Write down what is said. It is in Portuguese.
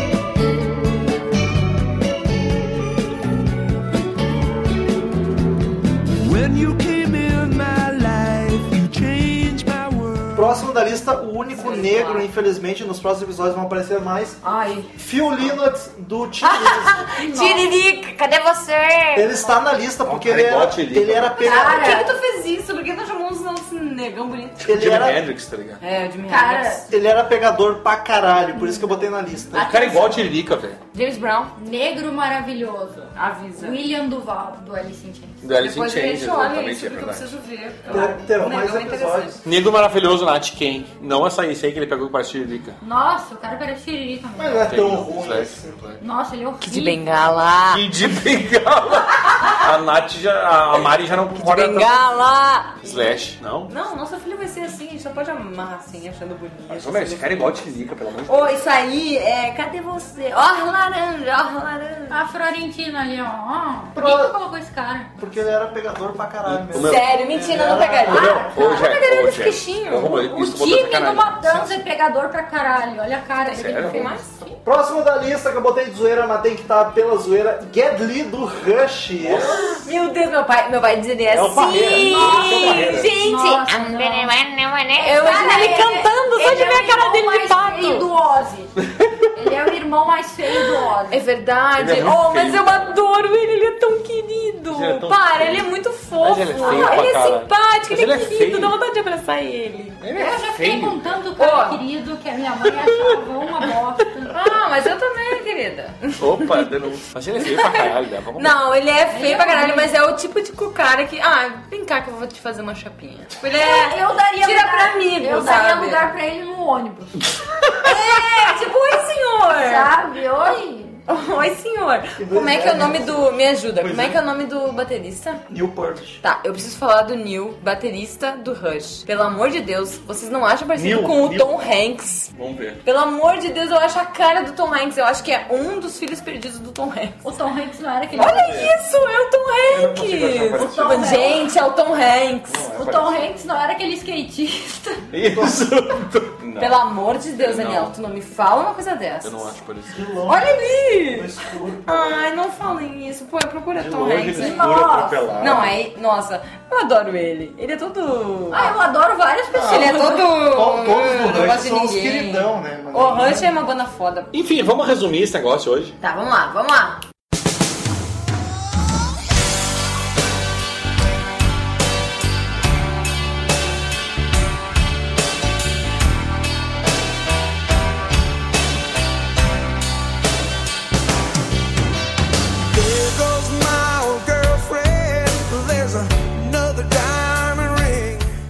When you came in my life, you changed my world. Próximo da lista, o único negro, infelizmente, nos próximos episódios vão aparecer mais. Ai. Phil Linux do Tiririca. Tiririca, cadê você? Ele está na lista porque ele Caricó era, Tiririca. ele era Cara, pena- por que, que tu fez isso? Por que tu chamou um esse negão bonito? ele Jimi era, Hendrix, tá ligado? É, o Jimmy Cara, Hendrix. ele era pegador pra caralho, por isso que eu botei na lista. O cara é igual a Tiririca, velho. James Brown, Negro maravilhoso. avisa. William Duval, do Alice in Chains. Do Alice in Depois a Chains, gente olha exatamente, isso, é porque eu verdade. preciso ver. Terão- Terão O mais negão é episódios. interessante. Negro maravilhoso, Nath Ken. Não essa aí, sei que ele pegou com a Tiririca. Nossa, o cara parece Siriri também. Mas não é Tem tão um ruim Slash, assim. Slash. Nossa, ele é horrível. De bengala! E de bengala. A Nath já. A Mari já não concorda tanto. Bengala! Slash, não? Não, nossa filha vai ser assim, a gente só pode amar assim, achando bonito. assim. Mas, ô, meu, esse cara é igual a Tiririca, pelo amor de Deus. Ô, isso aí é. Cadê você? Ó, laranja, ó, laranja. A Florentina ali, ó. Por que Pro- que colocou esse cara? Porque ele era pegador pra caralho mesmo. meu- Sério, mentira, eu não Ô, pegaria. meu, é, ô, não pegaria Jack, ô, desse Jack. peixinho. Ô, Romulo, O isso tu botou time do sacanagem. Matanza é pegador pra caralho. Olha a cara dele. Sério? Tem mais? Próximo da lista que eu botei de zoeira, mas tem que estar pela zoeira. Gedli do Rush. Meu Deus, meu pai, meu pai diria É o Parreira, assim. esse é o Parreira. gente, ah, Nossa, I'm não. gonna win, I'm gonna win. eu imagino é, ele cantando, só de ver a cara dele de Ele é o irmão mais feio pato. do Ozzy. Ele é o irmão mais feio do Ozzy. É verdade. Ele é muito oh, mas feio, eu cara. adoro ele, ele é tão querido. Ele é tão Para, feio. ele é muito fofo. ele é feio Ah, pra ele é caralho. simpático, Mas ele é ele é querido. feio. Dá vontade de abraçar ele. Ele Eu é já fiquei com feio. tanto cara Ó. querido que a minha mãe achava uma bosta. Ah, mas eu também, querida. Opa, denúncia. Mas ele é feio pra caralho, né? Vamos Não, ele é feio Ele é pra caralho, ruim. mas é o tipo de cara que. Ah, vem cá que eu vou te fazer uma chapinha. Tipo, ele é. Eu daria Tira lugar, pra amigo, Eu daria sabe? lugar pra ele no ônibus. É, tipo, oi É. senhor! Sabe? Oi. Oi senhor! Como é que é o nome do. Me ajuda, como é é. que é o nome do baterista? Newport. Tá, eu preciso falar do Neil, baterista do Rush. Pelo amor de Deus, vocês não acham parecido Neil, com o Neil. Tom Hanks? Vamos ver. Pelo amor de Deus, eu acho a cara do Tom Hanks. Eu acho que é um dos filhos perdidos do Tom Hanks. O Tom Hanks não era aquele. Olha isso, é Eu o não consigo achar parecido. Tom Hanks! O Tom Gente, é o Tom Hanks! O Tom Hanks não era aquele skatista. Isso. Não, Pelo amor de Deus, Tá. Não. Daniel, tu não me fala uma coisa dessa. eu não acho parecido. Olha ali! escuro. Ai, não falem isso. Pô, procura Tom Longe Hanks. ele né? escuro, Nossa. atropelado. Não, é. Nossa, eu adoro ele. Ele é todo. Ah, eu adoro várias pessoas. ele é todo. Todos do não Rush gosta de são os ninguém. queridão, né? Mas- O Rush é uma banda foda. Enfim, vamos resumir esse negócio hoje. Tá, vamos lá, vamos lá. There goes my old girlfriend. There's another diamond ring.